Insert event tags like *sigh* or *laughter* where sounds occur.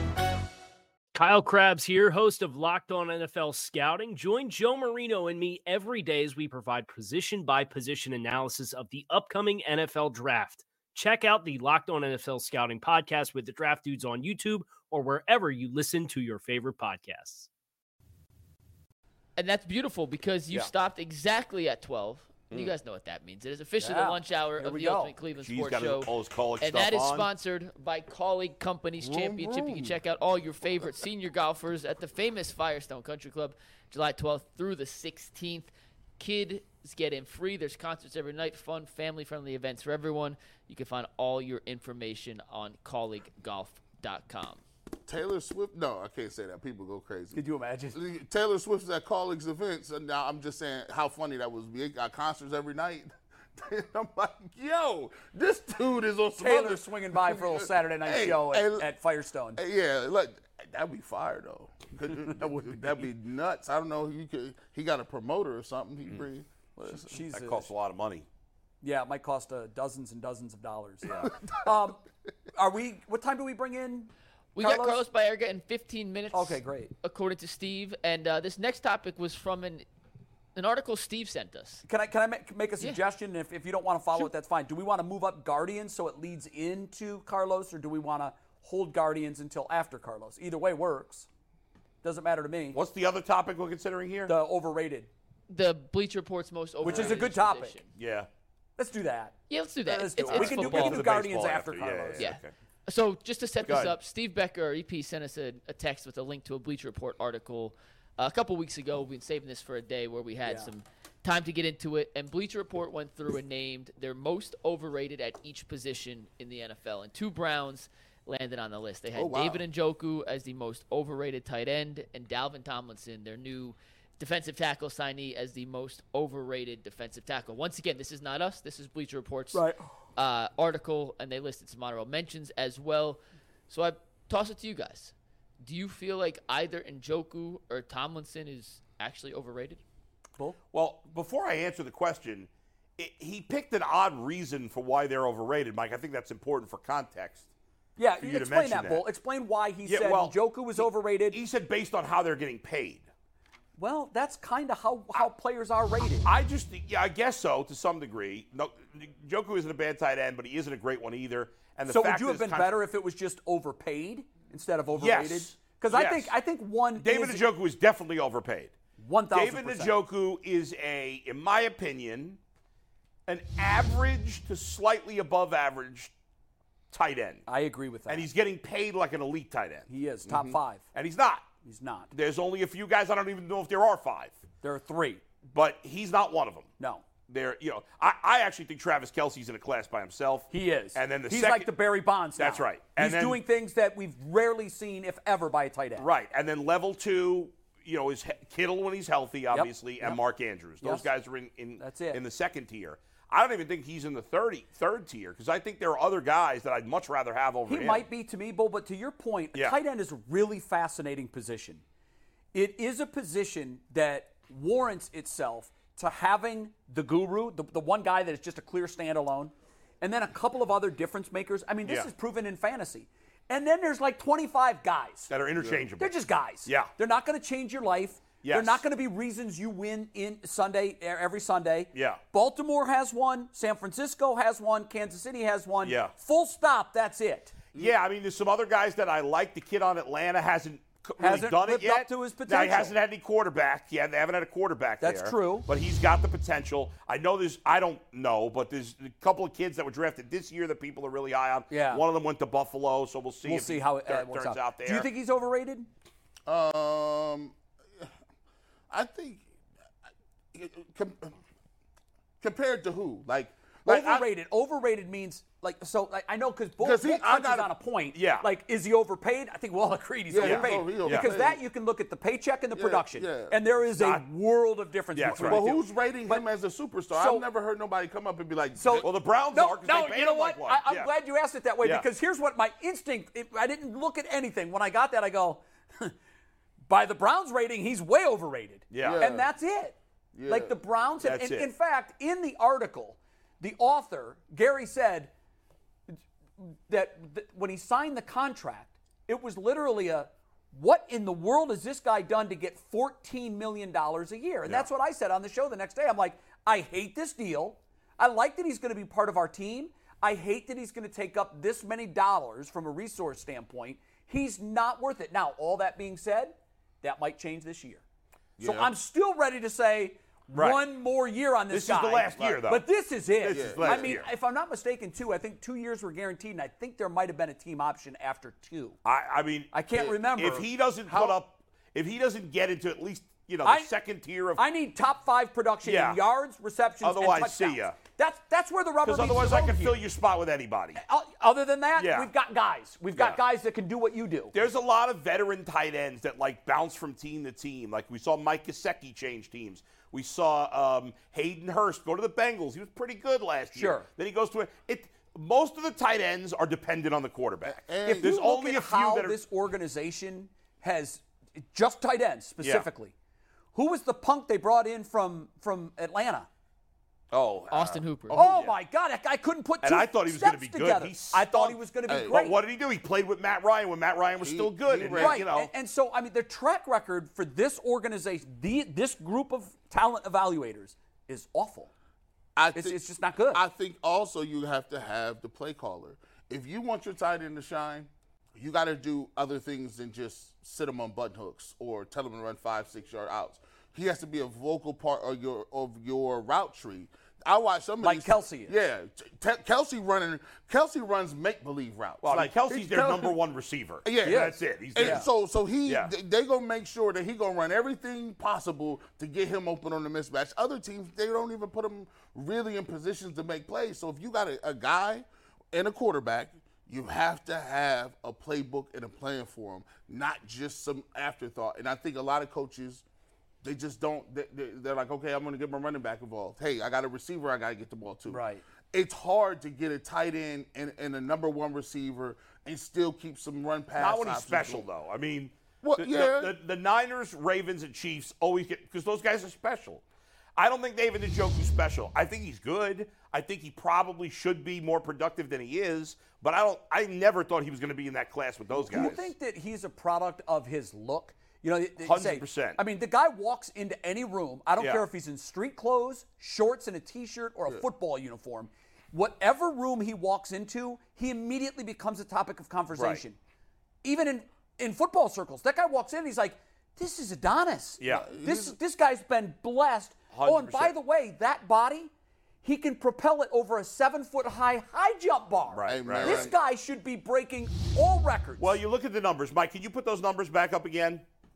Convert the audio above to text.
Kyle Krabs here, host of Locked On NFL Scouting. Join Joe Marino and me every day as we provide position by position analysis of the upcoming NFL draft. Check out the Locked On NFL Scouting podcast with the draft dudes on YouTube or wherever you listen to your favorite podcasts. And that's beautiful because you Yeah. stopped exactly at 12. You Mm. guys know what that means. It is officially Yeah. the lunch hour Here of we the go. Ultimate Cleveland She's Sports got Show. all his college and stuff that is on. sponsored by Colleague Companies Vroom, Championship. You vroom. can check out all your favorite senior golfers at the famous Firestone Country Club, July 12th through the 16th. Kids get in free. There's concerts every night, fun, family friendly events for everyone. You can find all your information on colleaguegolf.com. Taylor Swift? No, I can't say that. People go crazy. Could you imagine? Taylor Swift's at colleagues' events, and now I'm just saying how funny that would be. It got concerts every night. *laughs* I'm like, yo, this dude is on some Taylor other- swinging by for a little Saturday night Hey, show at, hey, at Firestone. Hey, yeah, look, that'd be fire though. *laughs* Could- that would that'd be nuts. I don't know. You could he got a promoter or something. He Mm. bring. listen. She's That a- costs a lot of money. yeah, it might cost uh, dozens and dozens of dollars. *laughs* Yeah. um, are we? What time do we bring in? We got Carlos? Carlos Baerga in 15 minutes. Okay, great. According to Steve, and uh, this next topic was from an an article Steve sent us. Can I can I make, make a suggestion? If, if you don't want to follow it, that's fine. Do we want to move up Guardians so it leads into Carlos, or do we want to hold Guardians until after Carlos? Either way works. Doesn't matter to me. What's the other topic we're considering here? the overrated? The Bleach Report's most overrated. is a good topic. position. yeah. Let's do that. Yeah, let's do that. Let's do it's it. it's We can do- we football. can To do the Guardians baseball after Carlos. yeah. okay. So just to set Go this ahead. up, Steve Becker, our EP, sent us a, a text with a link to a Bleach Report article uh, a couple weeks ago. We've been saving this for a day where we had Yeah. some time to get into it. And Bleach Report went through and named their most overrated at each position in the NFL. And two Browns landed on the list. They had wow. David Njoku as the most overrated tight end and Dalvin Tomlinson, their new defensive tackle signee, as the most overrated defensive tackle. Once again, this is not us. This is Bleacher Report's Right. uh, article, and they listed some honorable mentions as well. So I toss it to you guys. Do you feel like either Njoku or Tomlinson is actually overrated? Well, before I answer the question, i he picked an odd reason for why they're overrated, Mike. I think that's important for context. Yeah, you to explain mention that, that. Bull. Explain why he Yeah, said well, Joku was overrated. He said based on how they're getting paid. well, that's kind of how, how players are rated. I just, yeah, I guess so to some degree. No, Joku isn't a bad tight end, but he isn't a great one either. And the so would fact you have is been con- better if it was just overpaid instead of overrated? Because I Yes. think I think one David is, Njoku is definitely overpaid. 1,000%. David Njoku is a, in my opinion, an average to slightly above average tight end. I agree with that. And he's Mm-hmm. getting paid like an elite tight end. he is top five. And he's not. He's not. There's only a few guys. I don't even know if there are five, There are three. but he's not one of them. No. There, you know, I, I actually think Travis Kelsey's in a class by himself. He is. And then the he's second, like the Barry Bonds. now. That's right. And he's then- doing things that we've rarely seen, if ever, by a tight end. Right, and then level two, you know, is he- Kittle when he's healthy, obviously, and Yep. Mark Andrews. Those Yes. guys are in in, That's it. in the second tier. I don't even think he's in the 30, third tier because I think there are other guys that I'd much rather have over He him. might be to me, Bull, but to your point, a Yeah. tight end is a really fascinating position. It is a position that warrants itself to having the guru, the, the one guy that is just a clear standalone, and then a couple of other difference makers. I mean, this Yeah. is proven in fantasy. And then there's like 25 guys. that are interchangeable. They're just guys. Yeah. They're not going to change your life. They're Yes. not going to be reasons you win in Sunday e- every Sunday. Yeah. Baltimore has one. San Francisco has one. Kansas City has one. Yeah. Full stop. That's it. Yeah, I mean, there's some other guys that I like. The kid on Atlanta hasn't c- really Hasn't done it lived yet. up to his Now, he potential. hasn't had any quarterback. Yeah, they haven't had a quarterback. That's there. true. But he's got the potential. I know there's. I don't know, but there's a couple of kids that were drafted this year that people are really high on. Yeah. One of them went to Buffalo, so we'll see. We'll if see he how it tur- uh, works turns out. there. Do you think he's overrated? Um, I think com- compared to who? Like, like I- overrated. overrated means like so. Like, I know because Bull, 'Cause he- Bull I punches gotta- on a point. Yeah. Like, is he overpaid? I think we all *laughs* agreed he's Yeah, overpaid he's over- he's overpaid. because that you can look at the paycheck and the production, yeah. and there is a world of difference Yeah, that's between right. the But two. who's rating him as a superstar? so- I've never heard nobody come up and be like, So, Well, the Browns no, are, 'cause No, they paid you know him like what? one. I, am Yeah. glad you asked it that way Yeah. because here's what my instinct. It, I didn't look at anything when I got *laughs* that. I go, by the Browns rating, he's way overrated. Yeah. and that's it. Like the Browns have. That's in, it. in fact, in the article, the author, Gary, said that, that when he signed the contract, it was literally a what in the world has this guy done to get $14 million a year? And that's what I said on the show the next day. I'm like, I hate this deal. I like that he's going to be part of our team. I hate that he's going to take up this many dollars from a resource standpoint. He's not worth it. Now, all that being said, that might change this year. So Yeah. I'm still ready to say Right. one more year on this This is the guy. last year, though. But this is it. This is I last mean, year. if I'm not mistaken, too, I think two years were guaranteed, and I think there might have been a team option after two. I, I mean, I can't remember. If he doesn't put up, if he doesn't get into at least you know the I- second tier of, I need top five production Yeah. in yards, receptions, Otherwise, and touchdowns. see ya. That's that's where the rubber because meets otherwise the I road can here. fill your spot with anybody. O- Other than that, Yeah. we've got guys. We've got Yeah. guys that can do what you do. There's a lot of veteran tight ends that like bounce from team to team. Like we saw Mike Gesicki change teams. We saw um, Hayden Hurst go to the Bengals. He was pretty good last year. Sure. Then he goes to a, it. Most of the tight ends are dependent on the quarterback. And- If There's you look only at a few how that are- this organization has just tight ends specifically, who was the punk they brought in from from Atlanta? oh, uh, Austin Hooper. Oh my God! That guy couldn't put. And two I thought he was going to be good. He I thought he stunk. was going to be Hey. great. But what did he do? He played with Matt Ryan when Matt Ryan was still good. he and, ran- you right? know, and, and so I mean, the track record for this organization, the, this group of talent evaluators, is awful. I It's, thi- it's just not good. I think also you have to have the play caller. If you want your tight end to shine, you got to do other things than just sit him on button hooks or tell him to run five, six yard outs. He has to be a vocal part of your of your route tree. I watch some of Like these- Kelsey is. Yeah, Te- Kelsey running. Kelsey runs make believe routes. well, I mean, Kelsey's it's their Kel- number one receiver. Yeah, that's it. He's And their- so so he Yeah. they, they gonna make sure that he gonna run everything possible to get him open on the mismatch. Other teams they don't even put him really in positions to make plays. So if you got a, a guy and a quarterback, you have to have a playbook and a plan for him, not just some afterthought. And I think a lot of coaches. They just don't. They, they- they're like, okay, I'm going to get my running back involved. Hey, I got a receiver. I got to get the ball too. Right. It's hard to get a tight end and, and a number one receiver and still keep some run pass. Not when he's options special, going. though. I mean, Well, the, the- yeah. the, the Niners, Ravens, and Chiefs always get because those guys are special. I don't think David Njoku's special. I think he's good. I think he probably should be more productive than he is. But I don't. I never thought he was going to be in that class with those Do guys. you think that he's a product of his look? You know, they- they say- 100%. I mean, the guy walks into any room. I don't Yeah. care if he's in street clothes, shorts, and a T-shirt, or a football uniform. Whatever room he walks into, he immediately becomes a topic of conversation. Even in in football circles, that guy walks in, he's like, "This is Adonis. Yeah. this this guy's been blessed. Oh, and by 100%. the way, that body." He can propel it over a seven foot high high jump bar. Right, right, This right. guy should be breaking all records. Well, you look at the numbers, Mike. Can you put those numbers back up again?